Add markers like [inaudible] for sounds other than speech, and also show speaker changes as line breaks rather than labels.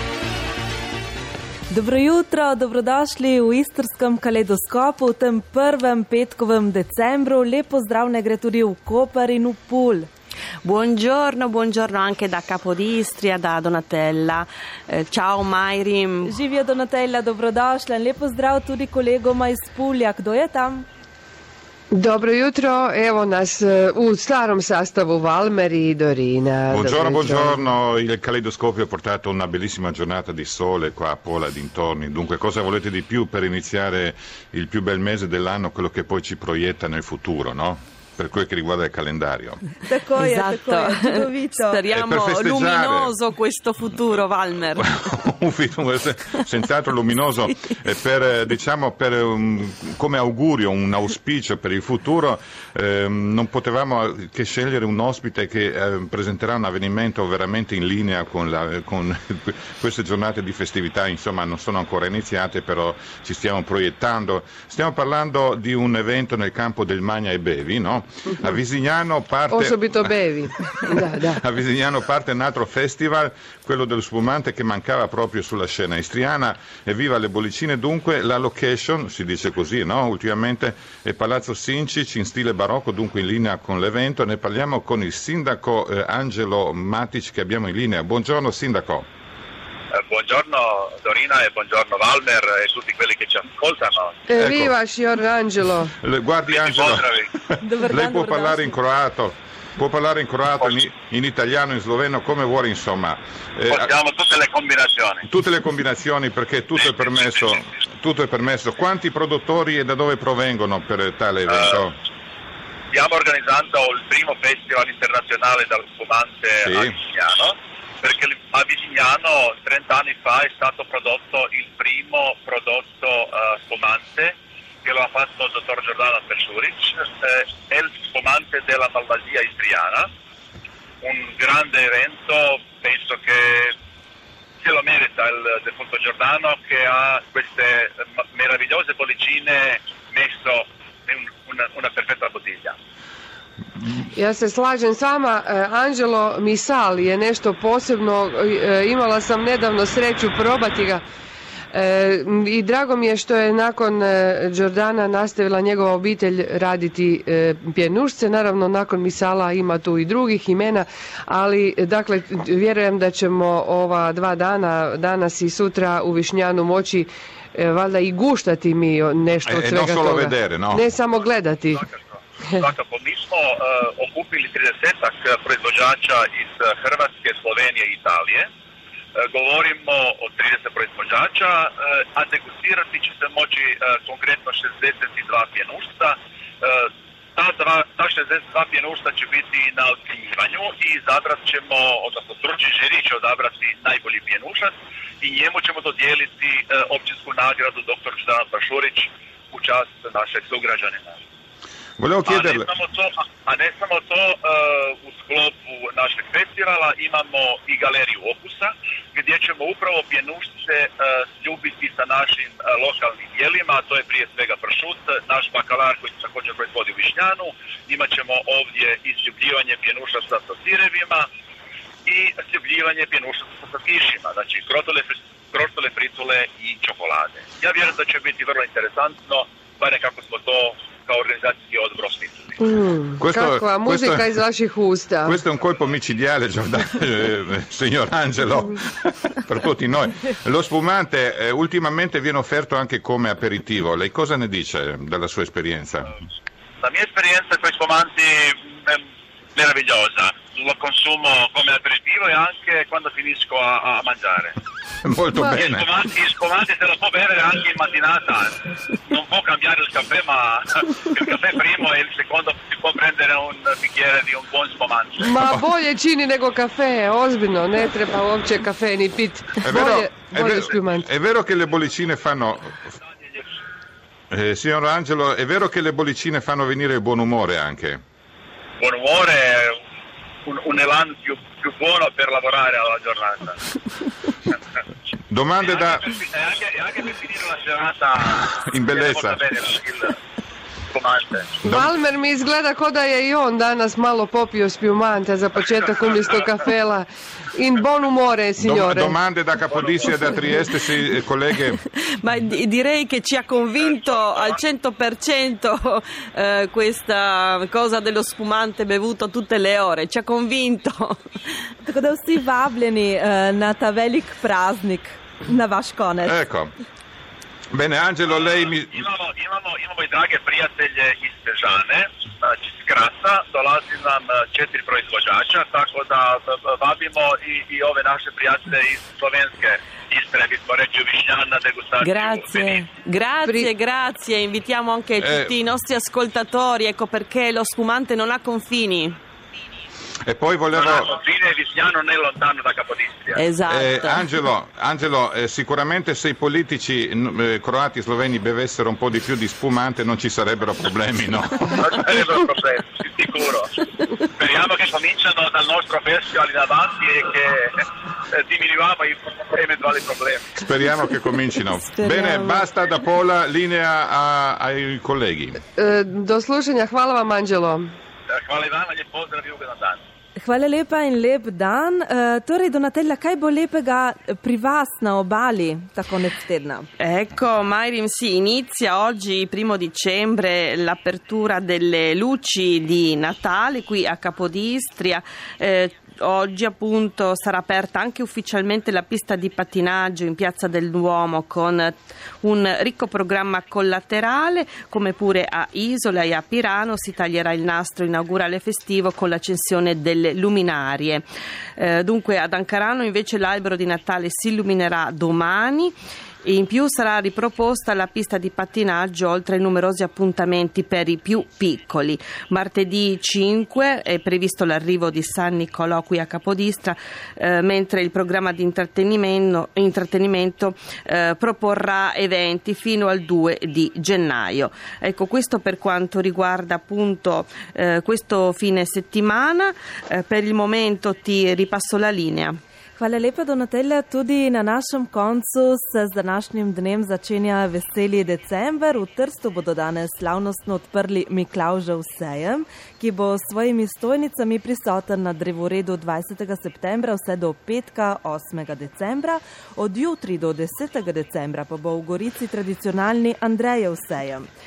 Dobro jutro, dobrodošli v istrskem kaleidoskopu v tem prvem petkovem decembru. Lepo zdrav ne gre tudi v Koper in v Pul.
Buongiorno, buongiorno anche da Capodistria, da Donatella. Eh, ciao Majrim.
Živijo Donatella, dobrodošla in lepo zdrav tudi kolegoma iz Pulja. Kdo je tam?
Dobro jutro, evo nas u starom sastavu Valmer i Dorina.
Buongiorno, buongiorno. Il caleidoscopio ha portato una bellissima giornata di sole qua a Pola dintorni. Dunque, cosa volete di più per iniziare il più bel mese dell'anno, quello che poi ci proietta nel futuro, no? Per quel che riguarda il calendario.
Je,
esatto.
čudovito.
Speriamo luminoso questo futuro, Valmer. [laughs]
un se- senz'altro luminoso [laughs] eh, per, eh, diciamo, per, um, come augurio, un auspicio per il futuro. ehm, non potevamo che scegliere un ospite che eh, presenterà un avvenimento veramente in linea con, la- con [laughs] queste giornate di festività, insomma non sono ancora iniziate, però ci stiamo proiettando. Stiamo parlando di un evento nel campo del Magna e Bevi, no? A Visignano parte...
Osobito bevi. [laughs] Da, da.
A Visignano parte un altro festival, quello dello spumante che mancava proprio sulla scena istriana. Evviva le bollicine, dunque la location, si dice così, no? Ultimamente è Palazzo Sincic in stile barocco, dunque in linea con l'evento. Ne parliamo con il sindaco eh, Angelo Matic che abbiamo in linea. Buongiorno sindaco.
Eh, Buongiorno Dorina e buongiorno Valmer e tutti quelli che ci ascoltano.
E viva signor Angelo.
Le- Guardi Angelo, [laughs] lei può parlare in croato. Può parlare in croato, in, in italiano, in sloveno, come vuole, insomma. Eh,
Possiamo tutte le combinazioni.
tutte le combinazioni perché tutto è permesso, tutto è permesso. Quanti produttori e da dove provengono per tale evento?
Stiamo organizzando il primo festival internazionale dello spumante
Sì.
a Visignano, perché a Visignano 30 anni fa è stato prodotto il primo prodotto eh, spumante che lo ha fatto il dottor Giordano Pesuric, eh, è il spumante della Malvasia istriana, un grande evento, penso che se lo merita il defunto Giordano che ha queste meravigliose bollicine messo in un- una, una perfetta bottiglia.
Ja se slažem s vama, e, Angelo Misal je nešto posebno, e, imala sam nedavno sreću probati ga E, i drago mi je što je nakon Đordana nastavila njegova obitelj raditi pjenušce, naravno nakon Misala ima tu i drugih imena, ali dakle vjerujem da ćemo ova dva dana, danas i sutra u Višnjanu moći valjda i guštati mi nešto od svega toga.
vedere, no?
Ne samo gledati.
Svakako. [laughs] Smo eh, okupili 30-ak proizvođača iz eh, Hrvatske, Slovenije i Italije. Govorimo o 30 proizvođača, a degustirati će se moći konkretno 62 pjenušca. Eh, ta, dva, ta 62 pjenušta će biti na ocjenjivanju i izabrat ćemo, odnosno stručni žiri će odabrati najbolji pjenušac i njemu ćemo dodijeliti općinsku nagradu dr. Ždana Pašurić u čast našeg sugrađanina.
Volevo
A ne samo to, a ne samo to u sklopu našeg festivala imamo i galeriju okusa gdje ćemo upravo pjenušce sljubiti sa našim e, lokalnim jelima, a to je prije svega pršut, naš bakalar koji se također proizvodi u Višnjanu, imat ćemo ovdje i sljubljivanje pjenušaca sa sirevima i sljubljivanje pjenušaca sa kišima, znači krotole, kroštole, fritule i čokolade. Ja vjerujem da će biti vrlo interesantno, barem kako smo to kao organizacijski odbor osmislili.
Mm,
Questo-
kakva muzika
questo-
iz vaših usta.
Questo è un colpo micidiale, Giordano, [laughs] eh, signor Angelo, [laughs] per tutti noi. Lo spumante eh, ultimamente viene offerto anche come aperitivo. Lei cosa ne dice dalla sua esperienza?
La mia esperienza con i spumanti è meravigliosa, lo consumo come aperitivo e anche quando finisco a, a mangiare.
Molto
Ma-
bene.
spumanti, i spumanti se lo può bere anche in mattinata, non può cambiare il caffè, ma il caffè primo e il secondo si può prendere un bicchiere di un buon spumante.
Ma bolje čini nego kafe, ozbiljno, ne treba uopće kafe ni pit.
È vero,
Bolje,
è
bolje
vero-
spumante.
è vero che le bollicine fanno... Eh, signor Angelo, è vero che le bollicine fanno venire il buon umore anche?
Buon umore, un, un elan più, più buono per lavorare alla giornata. [laughs]
Domande
E
da...
anche, per, e anche- e anche per finire la serata
In bellezza.
spumante.
Valmer mi izgleda ko da je i on danas malo popio spumante za početak umjesto kafela. In buon umore,
Dom-
signore.
domande da Capodistria e da Trieste, sì, eh, colleghe. [laughs]
Ma di- direi che ci ha convinto al 100% eh, questa cosa dello spumante bevuto tutte le ore, ci ha convinto.
Tako da vsi vabljeni eh, na ta velik praznik, na vaš konec.
Ecco. Bene, Angelo, lei mi...
Imamo, imamo, imamo i drage prijatelje iz Sežane, znači iz Grasa, dolazi nam četiri proizvođača, tako da vabimo i, i ove naše prijatelje iz Slovenske Istre, bismo reći u Višnjan na degustaciju.
Grazie, grazie,
Pri-
grazie. Invitiamo anche
Eh.
tutti i nostri ascoltatori, ecco perché lo spumante non ha confini.
E poi volevo...
Confine Vignano non è lontano da Capodistria.
Esatto.
Eh, Angelo, Angelo, eh, sicuramente se i politici eh, croati e sloveni bevessero un po' di più di spumante non ci sarebbero problemi, no? [laughs]
Non sarebbero problemi, sicuro. Speriamo che cominciano dal nostro festival in avanti e che eh, diminuiamo i eventuali problemi.
Speriamo che comincino. [laughs]
Speriamo.
Bene, basta da Pola, linea a- ai colleghi.
E, do slušanja, hvala vam Anđelo.
Eh, Hvala i vama, lijep pozdrav i ugodan dan.
Hvala lepa in lep dan. Eh, torej, Donatella, kaj bo lepega pri vas na obali ta konec tedna?
Ecco, Mairim, sì, inizia oggi, primo dicembre, l'apertura delle luci di Natale qui a Capodistria. Eh, Oggi appunto sarà aperta anche ufficialmente la pista di pattinaggio in Piazza del Duomo con un ricco programma collaterale, come pure a Isola e a Pirano si taglierà il nastro inaugurale festivo con l'accensione delle luminarie. Eh, dunque ad Ancarano invece l'albero di Natale si illuminerà domani. In più sarà riproposta la pista di pattinaggio oltre ai numerosi appuntamenti per i più piccoli. Martedì 5 è previsto l'arrivo di San Nicolò qui a Capodistra, eh, mentre il programma di intrattenimento, intrattenimento, eh, proporrà eventi fino al 2 di gennaio. Ecco, questo per quanto riguarda appunto eh, questo fine settimana. Eh, per il momento ti ripasso la linea.
Hvala lepa, Donatella. Tudi na našem koncu se z današnjim dnem začenja veseli december. V Trstu bodo danes slavnostno odprli Miklaužev sejem, ki bo s svojimi stojnicami prisoten na drevoredu 20. septembra vse do petka 8. decembra. Od jutri do 10. decembra pa bo v Gorici tradicionalni Andrejev sejem.